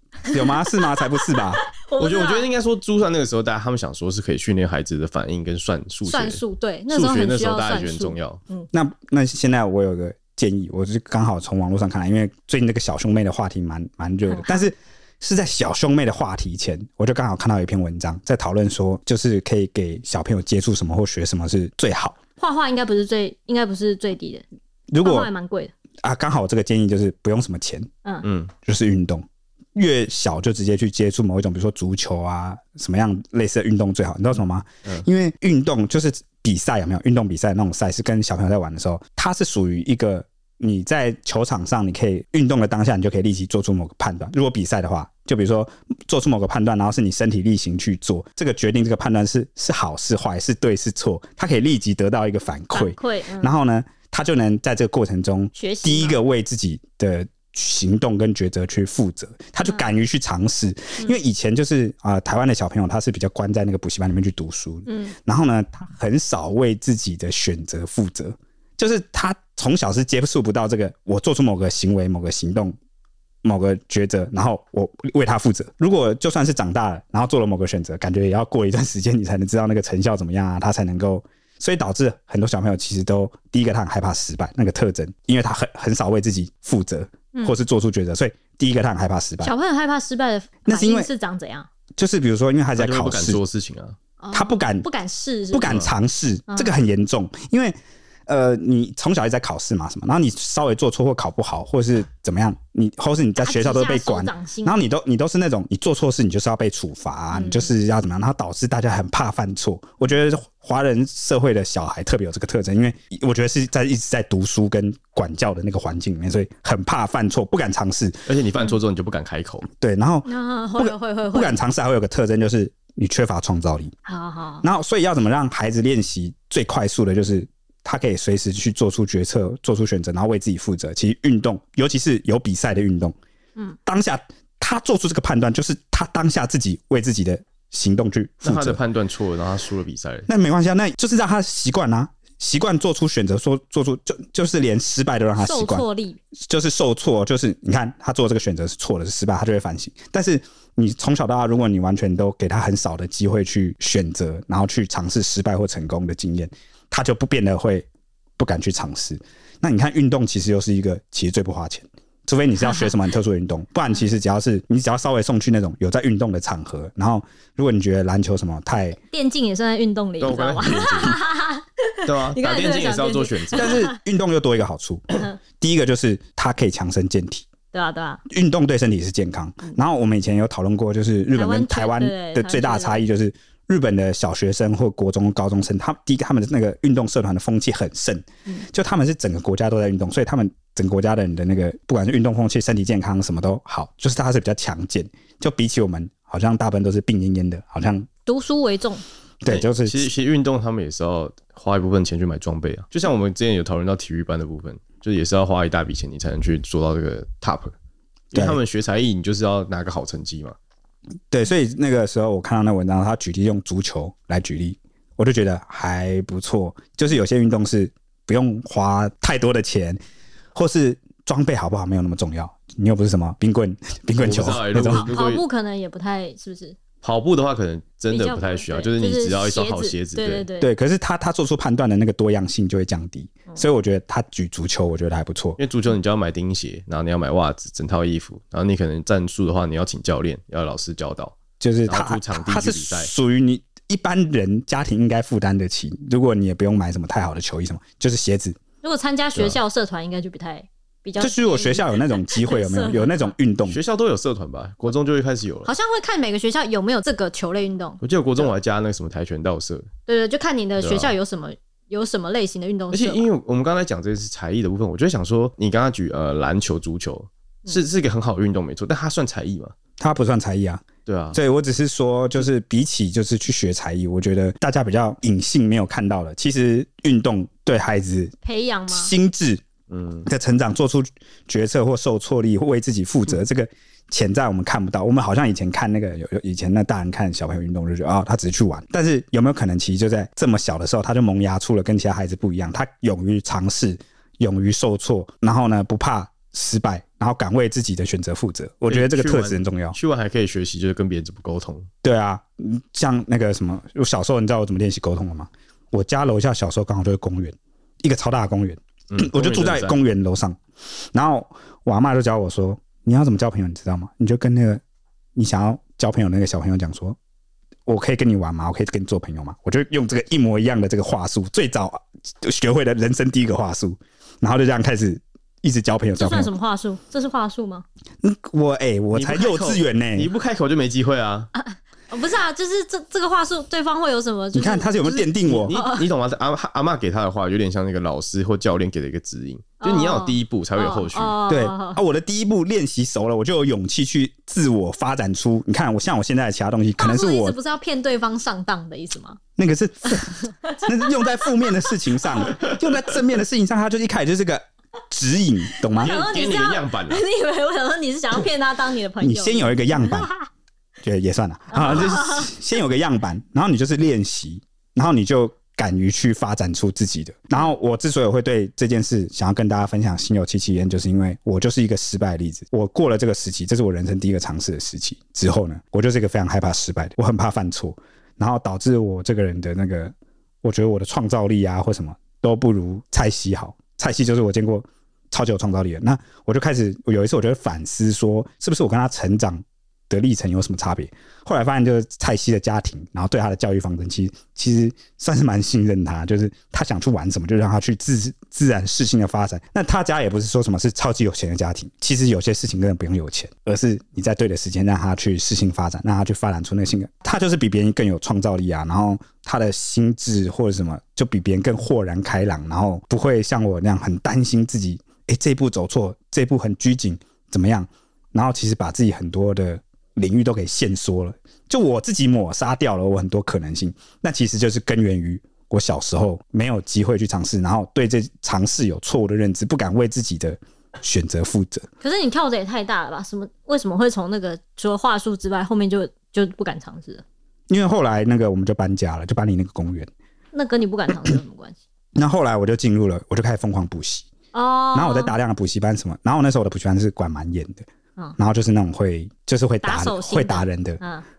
有吗？是吗？才不是吧？我不我觉得，我知道觉得应该说，珠算那个时候，大家他们想说是可以训练孩子的反应跟算数学。算数，对，那时候数学很那需时候要大家算嗯觉得很数重。要。那那现在我有个建议，我是刚好从网络上看来，因为最近那个小兄妹的话题蛮蛮热的，但是是在小兄妹的话题前，我就刚好看到一篇文章在讨论说，就是可以给小朋友接触什么或学什么是最好。画画应该不是最，应该不是最低的，如画果画还蛮贵哦的。啊，刚好这个建议就是不用什么钱，嗯，就是运动。越小就直接去接触某一种，比如说足球啊，什么样类似的运动最好？你知道什么吗？因为运动就是比赛，有没有？运动比赛那种赛是跟小朋友在玩的时候，它是属于一个你在球场上你可以运动的当下，你就可以立即做出某个判断。如果比赛的话，就比如说做出某个判断，然后是你身体力行去做，这个决定这个判断是是好是坏，是对是错，它可以立即得到一个反馈。馈，嗯，然后呢，他就能在这个过程中学习嘛第一个为自己的行动跟抉择去负责，他嗯就敢于去尝试。因为以前就是啊、呃台湾的小朋友他是比较关在那个补习班里面去读书，嗯，然后呢，他很少为自己的选择负责，就是他从小是接触不到这个，我做出某个行为、某个行动。某个抉择，然后我为他负责。如果就算是长大了，然后做了某个选择，感觉也要过一段时间，你才能知道那个成效怎么样啊，他才能够。所以导致很多小朋友其实都第一个他很害怕失败那个特征，因为他很很少为自己负责，或是做出抉择，所以第一个他很害怕失败。小朋友害怕失败的那是反因应为是长怎样？就是比如说，因为他大在家不考敢试，做事情啊。哦他不敢不敢试，是不是敢尝试，嗯这个很严重，因为呃，你从小一直在考试嘛，什么，然后你稍微做错或考不好，或是怎么样，你或是你在学校都被管啊打击下手掌，心嗯然后你都你都是那种你做错事你就是要被处罚、啊，你就是要怎么样，然后导致大家很怕犯错。我觉得华人社会的小孩特别有这个特征，因为我觉得是在一直在读书跟管教的那个环境里面，所以很怕犯错，不敢尝试。而且你犯错之后，你就不敢开口。对，然后啊，不会敢会会不会，敢尝试还会有个特征就是你缺乏创造力。好好，然后，所以要怎么让孩子练习最快速的，就是他可以随时去做出决策、做出选择，然后为自己负责。其实运动，尤其是有比赛的运动，嗯，当下他做出这个判断，就是他当下自己为自己的行动去负那他的责。判断错了，然后他输了比赛了。那没关系啊，那就是让他习惯啊，习惯做出选择，说做出就就是连失败都让他啊习受惯，挫力，就是受挫，就是你看他做这个选择是错的，是失败，他就会反省。但是你从小到大，如果你完全都给他很少的机会去选择，然后去尝试失败或成功的经验，他就不变得会不敢去尝试。那你看运动其实又是一个其实最不花钱。除非你是要学什么很特殊的运动，不然其实只要是你只要稍微送去那种有在运动的场合，然后如果你觉得篮球什么太电竞也算在运动里，对啊，你我知道刚吗 刚？很电竞，对啊你，刚打才电真的竞也是要讲做电竞选择。但是运动又多一个好处，第一个就是它可以强身健体，对啊，对啊，运动对身体是健康。然后我们以前有讨论过，就是日本跟台嗯台湾湾的对最大的差异就是。日本的小学生或国中、高中生，他们第一个他们的那个运动社团的风气很盛，嗯就他们是整个国家都在运动，所以他们整个国家的人的那个不管是运动风气、身体健康什么都好，就是他是比较强健，就比起我们好像大部分都是病恹恹的，好像读书为重，对，就是其实其实运动他们也是要花一部分钱去买装备啊，就像我们之前有讨论到体育班的部分，就也是要花一大笔钱你才能去做到这个 top，因对为他们学才艺你就是要拿个好成绩嘛。对，所以那个时候我看到那文章，他举例用足球来举例，我就觉得还不错。就是有些运动是不用花太多的钱，或是装备好不好没有那么重要。你又不是什么冰棍、冰我棍不知球道欸那如种，果如跑步果可能也不太是不是？跑步的话，可能真比的较不太需要，对就是你只要一双鞋好鞋子，对对对，对。对可是他他做出判断的那个多样性就会降低，所以我觉得他举足球，我觉得还不错。因为足球你就要买钉鞋，然后你要买袜子，整套衣服，然后你可能战术的话，你要请教练，要老师教导。就是然后他出场地他去是比赛属于你一般人家庭应该负担得起。如果你也不用买什么太好的球衣什么，就是鞋子如果参加学校社团，应该就不太比较。就是我学校有那种机会，有没有？有那种运动，学校都有社团吧？国中就会开始有了好。像会看每个学校有没有这个球类运动，我记得国中我还加那个什么跆拳道社，对对，就看你的对啊学校有什么有什么类型的运动而且社。因为我们刚才讲这是才艺的部分，我就会想说，你刚刚举呃篮球、足球是是一个很好的运动，没错，但它算才艺嘛？它不算才艺啊。对啊，对，我只是说，就是比起就是去学才艺，我觉得大家比较隐性没有看到的，其实运动对孩子培养吗？心智嗯，的成长做出决策或受挫力，或为自己负嗯责，这个潜在我们看不到。我们好像以前看那个有有以前那大人看小朋友运动，就觉得啊、他只是去玩，但是有没有可能其实就在这么小的时候，他就萌芽出了跟其他孩子不一样，他勇于尝试，勇于受挫，然后呢不怕失败，然后敢为自己的选择负责。我觉得这个去玩特质很重要。去玩还可以学习，就是跟别人怎么沟通。对啊，嗯像那个什么，我小时候你知道我怎么练习沟通的吗？我家楼下小时候刚好就是公园，一个超大的公园，嗯我就住在公园楼上。然后我阿妈就教我说，你要怎么交朋友，你知道吗？你就跟那个你想要交朋友的那个小朋友讲说，我可以跟你玩吗？我可以跟你做朋友吗？我就用这个一模一样的这个话术，最早学会的人生第一个话术，然后就这样开始一直交朋友，这交朋算什友。么话术？这是话术吗？嗯我哎、我你不才开幼口稚园呢、你不开口就没机会啊！哦，不是啊，就是这这个话术，对方会有什么？就是你看他是有没有奠哦定我？你你懂吗？阿阿妈给他的话有点像那个老师或教练给的一个指引，就是你要有第一步才会有后续。哦对哦啊哦，我的第一步练习熟了，我就有勇气去自我发展出。你看，我像我现在的其他东西，可能是话术的意思我哦不是要骗对方上当的意思吗？那个是，那是用在负面的事情上，用在正面的事情上，它就一开始就是个指引，懂吗给？然后给你你这个样 样板了，你以为我想说你是想要骗他当你的朋友？啊哦你先有一个样 板，觉得也算了啊，就是先有个样板，然后你就是练习，然后你就敢于去发展出自己的。然后我之所以会对这件事想要跟大家分享心有戚戚焉，就是因为我就是一个失败的例子。我过了这个时期，这是我人生第一个尝试的时期之后呢，我就是一个非常害怕失败的，我很怕犯错，然后导致我这个人的那个，我觉得我的创造力啊或什么都不如蔡西好。蔡西就是我见过超级有创造力的。那我就开始我有一次，我就会反思说，是不是我跟他成长的历程有什么差别？后来发现，就是蔡西的家庭，然后对他的教育方针，其实其实算是蛮信任他，就是他想去玩什么，就让他去自自然适性的发展。那他家也不是说什么是超级有钱的家庭，其实有些事情根本不用有钱，而是你在对的时间让他去适性发展，让他去发展出那个性格。他就是比别人更有创造力啊，然后他的心智或者什么就比别人更豁然开朗，然后不会像我那样很担心自己，诶，这一步走错，这一步很拘谨，怎么样？然后其实把自己很多的领域都给限缩了，就我自己抹杀掉了我很多可能性。那其实就是根源于我小时候没有机会去尝试，然后对这尝试有错误的认知，不敢为自己的选择负责。可是你跳的也太大了吧？什么？为什么会从那个除了话术之外，后面就就不敢尝试了？因为后来那个我们就搬家了，就搬离那个公园。那跟你不敢尝试有什么关系？那后来我就进入了，我就开始疯狂补习，哦， 然后我在大量的补习班什么，然后那时候我的补习班是管蛮严的嗯，然后就是那种会就是会打打手心的会打人的，嗯，